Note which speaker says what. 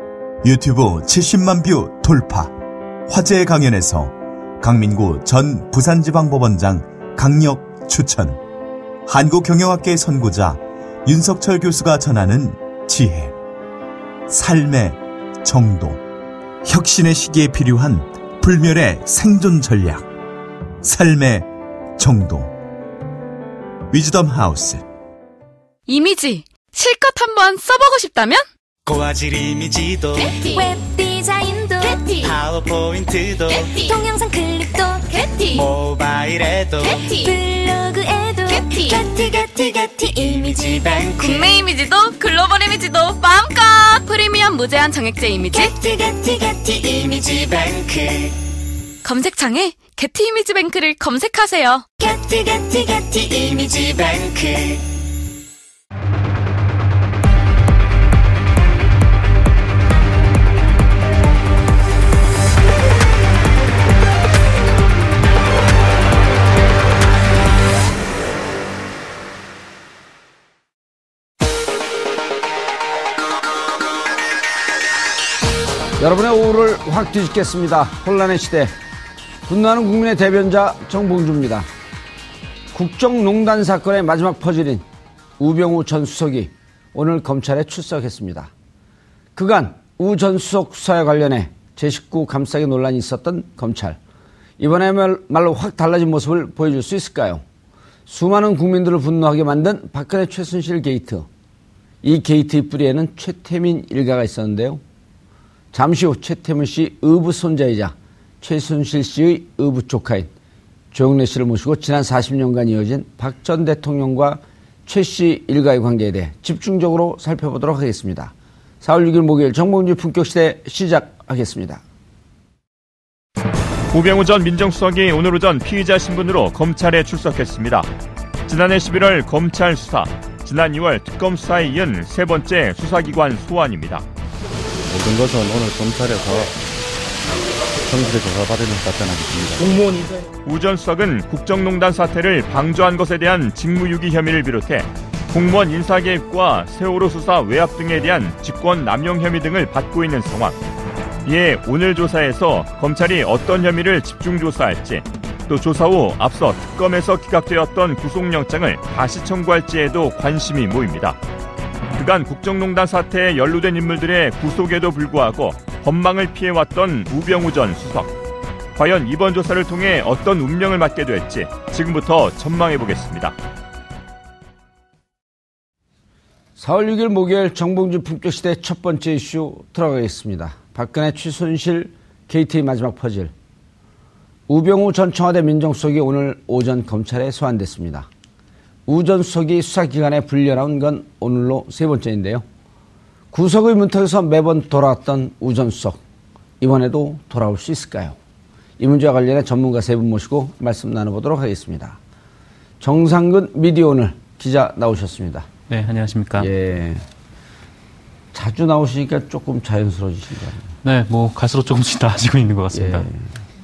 Speaker 1: 유튜브 70만 뷰 돌파. 화제 강연에서 강민구 전 부산지방법원장 강력 추천. 한국경영학계 선구자 윤석철 교수가 전하는 지혜. 삶의 정도. 혁신의 시기에 필요한 불멸의 생존 전략. 삶의 정도. 위즈덤 하우스.
Speaker 2: 이미지 실컷 한번 써보고 싶다면
Speaker 3: 고화질 이미지도
Speaker 4: 웹 디자인도
Speaker 3: 파워포인트도
Speaker 4: 동영상 클립도 뭐
Speaker 3: 모바일에도
Speaker 4: 블로그에도 캐티 캐티 캐티 이미지 뱅크
Speaker 2: 국내 이미지도 글로벌 이미지도 마음껏 프리미엄 무제한 정액제 이미지
Speaker 4: 캐티 캐티 캐티 이미지 뱅크
Speaker 2: 검색창에 게티 이미지 뱅크를 검색하세요.
Speaker 4: 캐티 캐티 캐티 이미지 뱅크
Speaker 5: 여러분의 오후를 확 뒤집겠습니다. 혼란의 시대. 분노하는 국민의 대변자 정봉주입니다. 국정농단 사건의 마지막 퍼즐인 우병우 전 수석이 오늘 검찰에 출석했습니다. 그간 우 전 수석 수사에 관련해 제19 감싸기 논란이 있었던 검찰. 이번에말로 확 달라진 모습을 보여줄 수 있을까요? 수많은 국민들을 분노하게 만든 박근혜 최순실 게이트. 이 게이트의 뿌리에는 최태민 일가가 있었는데요. 잠시 후 최태문 씨 의부 손자이자 최순실 씨의 의부 조카인 조영래 씨를 모시고 지난 40년간 이어진 박 전 대통령과 최 씨 일가의 관계에 대해 집중적으로 살펴보도록 하겠습니다. 4월 6일 목요일 정봉주 품격시대 시작하겠습니다.
Speaker 6: 우병우 전 민정수석이 오늘 오전 피의자 신분으로 검찰에 출석했습니다. 지난해 11월 검찰 수사, 지난 2월 특검 수사에 이은 세 번째 수사기관 소환입니다.
Speaker 7: 모든 것은 오늘 검찰에서 정부에 조사받으면 답변하겠습니다.
Speaker 6: 우 전 수석은 국정농단 사태를 방조한 것에 대한 직무유기 혐의를 비롯해 공무원 인사개입과 세월호 수사 외압 등에 대한 직권 남용 혐의 등을 받고 있는 상황. 이에 예, 오늘 조사에서 검찰이 어떤 혐의를 집중 조사할지 또 조사 후 앞서 특검에서 기각되었던 구속영장을 다시 청구할지에도 관심이 모입니다. 그간 국정농단 사태에 연루된 인물들의 구속에도 불구하고 법망을 피해왔던 우병우 전 수석. 과연 이번 조사를 통해 어떤 운명을 맞게 될지 지금부터 전망해 보겠습니다.
Speaker 5: 4월 6일 목요일 정봉주 품격시대 첫 번째 이슈 들어가겠습니다. 박근혜 최순실 KT의 마지막 퍼즐. 우병우 전 청와대 민정수석이 오늘 오전 검찰에 소환됐습니다. 우 전 수석이 수사기관에 불려나온 건 오늘로 세 번째인데요. 구석의 문턱에서 매번 돌아왔던 우 전 수석. 이번에도 돌아올 수 있을까요? 이 문제와 관련해 전문가 세 분 모시고 말씀 나눠보도록 하겠습니다. 정상근 미디어 오늘 기자 나오셨습니다.
Speaker 8: 네, 안녕하십니까.
Speaker 5: 예. 자주 나오시니까 조금 자연스러워지신 것 같아요.
Speaker 8: 네, 뭐 갈수록 조금씩 나아지고 있는 것 같습니다.
Speaker 5: 예.